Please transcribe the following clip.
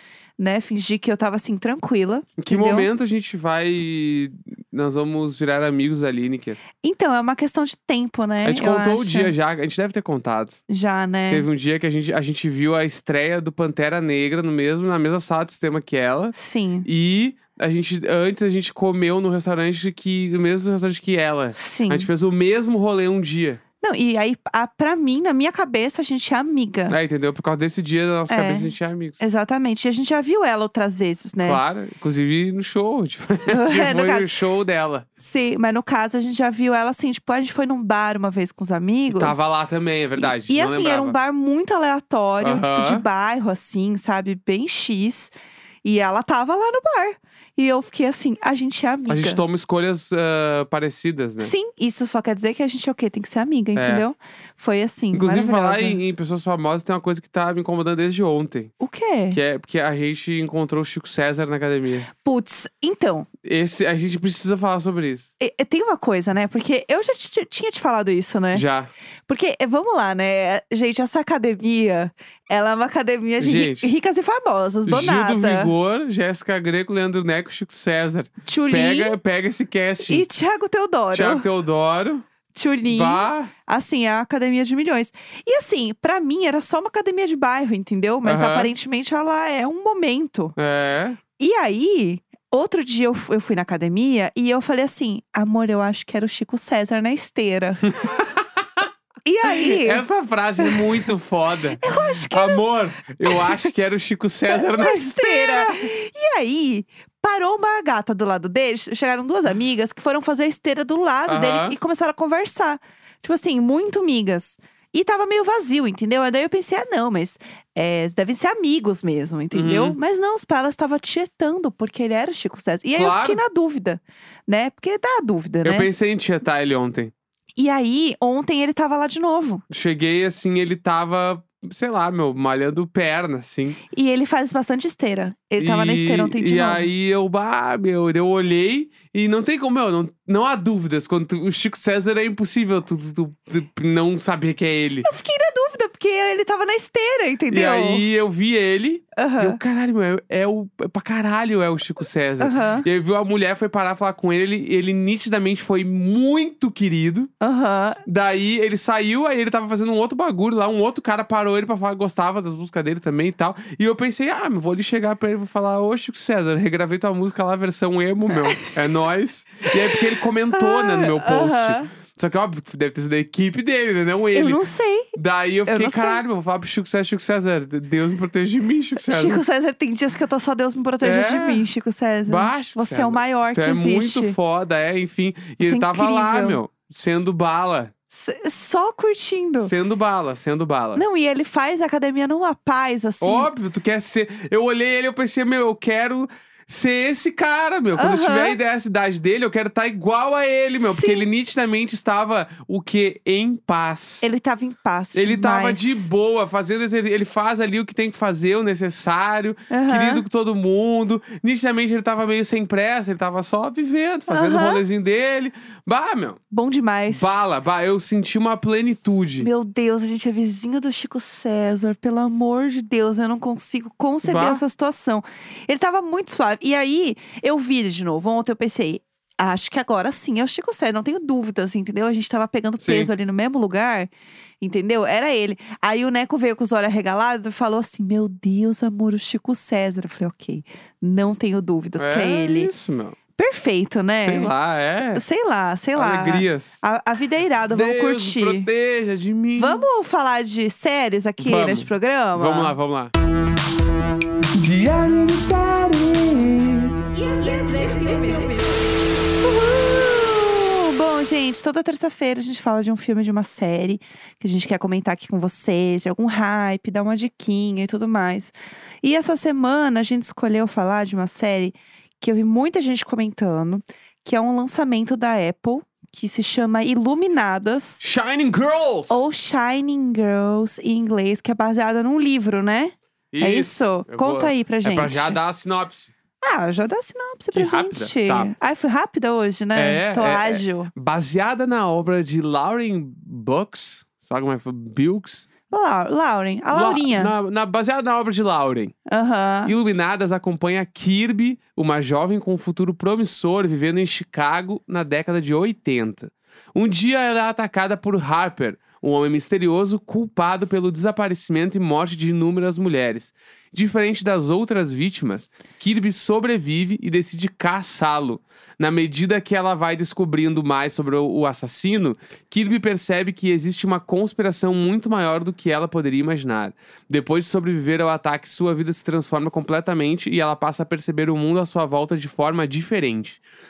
né? Fingi que eu tava assim, tranquila. Em que entendeu? momento a gente vai. Nós vamos virar amigos da Lineker? Então, é uma questão de tempo, né? a gente eu contou o acho. dia já, a gente deve ter contado. Já, né? Teve um dia que a gente, a gente viu a estreia do Pantera Negra no mesmo, na mesma sala de sistema que ela. Sim. E a gente, antes a gente comeu no restaurante que. No mesmo restaurante que ela. Sim. A gente fez o mesmo rolê um dia. Não, e aí, a, pra mim, na minha cabeça, a gente é amiga. É, entendeu? Por causa desse dia, na nossa É. cabeça a gente é amigos. Exatamente. E a gente já viu ela outras vezes, né? Claro, inclusive no show. Tipo, a gente É, no foi caso. no show dela. Sim, mas no caso, a gente já viu ela assim, tipo, a gente foi num bar uma vez com os amigos. Tava lá também, é verdade. E, e não assim, lembrava. era um bar muito aleatório, Aham. tipo de bairro, assim, sabe? Bem X. E ela tava lá no bar. E eu fiquei assim, a gente é amiga. A gente toma escolhas ah, parecidas, né? Sim, isso só quer dizer que a gente é o quê? Tem que ser amiga, entendeu? Foi assim, Inclusive, falar maravilhosa. em, em pessoas famosas tem uma coisa que tá me incomodando desde ontem. O quê? Que é porque a gente encontrou o Chico César na academia. Putz, então, Esse, a gente precisa falar sobre isso. e- e tem uma coisa, né? Porque eu já te- tinha te falado isso, né? Já. Porque, eh, vamos lá, né? Gente, essa academia, ela é uma academia de ri- Gente. ricas e famosas, do Gil do nada. Vigor, Jéssica Greco, Leandro Neco, Chico César. Tchulin Pega, pega esse casting. e Thiago Teodoro. Tiago Teodoro. Tchulin. Vá. Assim, é a academia de milhões. E assim, pra mim era só uma academia de bairro, entendeu? Mas Aham. aparentemente ela é um momento. É. E aí, outro dia eu, fu- eu fui na academia e eu falei assim: amor, eu acho que era o Chico César na esteira. e aí, Essa frase é muito foda. Eu acho que Amor, eu acho que era o Chico César na na esteira. esteira. E aí, parou uma gata do lado dele, chegaram duas amigas que foram fazer a esteira do lado Aham. dele e começaram a conversar. Tipo assim, muito amigas. E tava meio vazio, entendeu? Aí daí eu pensei, ah, não, mas é, eles devem ser amigos mesmo, entendeu? Uhum. Mas não, os palas estavam tietando, porque ele era o Chico César. E aí eu Claro. fiquei na dúvida, né? Porque dá a dúvida, né? Eu pensei em tietar ele ontem. E aí, ontem ele tava lá de novo. Cheguei assim, ele tava, sei lá, meu, malhando perna, assim. E ele faz bastante esteira. Ele tava e, na esteira ontem de E novo. aí eu, bah, meu, eu olhei e não tem como, meu, não, não há dúvidas. Quando tu- o Chico César é impossível tu, tu- tu não saber que é ele. Eu fiquei na dúvida, porque ele tava na esteira, entendeu? Ah. E aí eu vi ele, Aham. e eu, caralho, meu, é, é o. É pra caralho é o Chico César. Aham, E aí viu a mulher, foi parar falar com ele, ele, ele nitidamente foi muito querido. aham. Daí ele saiu, aí ele tava fazendo um outro bagulho lá, um outro cara parou ele pra falar que gostava das músicas dele também e tal. E eu pensei, ah, meu, vou ali chegar pra ele e vou falar, ô Chico César, regravei tua música lá, versão emo, meu. É nóis. E aí porque ele comentou, né, no meu post. Ah, Aham. Só que, óbvio, deve ter sido da equipe dele, né? Não ele. Eu não sei. Daí eu fiquei, não sei. caralho, meu, vou falar pro Chico César, Chico César, Deus me proteja de mim, Chico César. Chico César tem dias que eu tô só Deus me proteja É. de mim, Chico César. Bah, Chico Você é César. o maior Tu que é existe. muito foda, é, enfim. E Isso ele é tava lá, incrível. meu, sendo bala. S- Só curtindo. Sendo bala, sendo bala. Não, e ele faz a academia numa paz, assim. Óbvio, tu quer ser. Eu olhei ele e eu pensei, meu, eu quero ser esse cara, meu. Quando eu Aham. tiver a ideia da cidade dele, eu quero estar igual a ele, meu. Porque Sim. ele nitidamente estava o quê? Em paz. Ele tava em paz. Ele tava demais. de boa, fazendo exercício. Ele faz ali o que tem que fazer, o necessário, Aham. querido com todo mundo. Nitidamente ele tava meio sem pressa, ele tava só vivendo, fazendo o Aham. rolezinho dele. Bah, meu. Bom demais. Bala, bah, eu senti uma plenitude. Meu Deus, a gente é vizinho do Chico César, pelo amor de Deus, eu não consigo conceber Bah. essa situação. Ele tava muito suave. E aí, eu vi ele de novo. Ontem eu pensei, acho que agora sim é o Chico César, não tenho dúvidas, entendeu? A gente tava pegando Sim. peso ali no mesmo lugar, entendeu? Era ele. Aí o Neco veio com os olhos arregalados e falou assim: Meu Deus, amor, o Chico César. Eu falei, ok, não tenho dúvidas que é ele. isso, meu. Perfeito, né? Sei lá, é. Sei lá, sei lá. Alegrias. A, a vida é irada, vamos Deus curtir. me proteja de mim. Vamos falar de séries aqui Vamos. neste programa? Vamos lá, vamos lá. Uhul! Bom, gente, toda terça-feira a gente fala de um filme, de uma série que a gente quer comentar aqui com vocês, de algum hype, dar uma diquinha e tudo mais. E essa semana a gente escolheu falar de uma série que eu vi muita gente comentando, que é um lançamento da Apple, que se chama Iluminadas. Shining Girls! Ou Shining Girls em inglês, que é baseada num livro, né? É isso? Eu Conta vou- aí pra gente. É pra já dar a sinopse. Ah, já dá sinopse pra Que rápida. gente. Tá. Ai, fui rápida hoje, né? É, Tô é, é. ágil. Baseada na obra de Lauren Bucks. Sabe como é que foi? Bilks? Lau- Lauren, a La- Laurinha. Ah. na- na- baseada na obra de Lauren. Aham. Iluminadas acompanha Kirby, uma jovem com um futuro promissor vivendo em Chicago na década de 80. Um dia ela é atacada por Harper, um homem misterioso culpado pelo desaparecimento e morte de inúmeras mulheres. Diferente das outras vítimas, Kirby sobrevive e decide caçá-lo. Na medida que ela vai descobrindo mais sobre o o assassino, Kirby percebe que existe uma conspiração muito maior do que ela poderia imaginar. Depois de sobreviver ao ataque, sua vida se transforma completamente e ela passa a perceber o mundo à sua volta de forma diferente.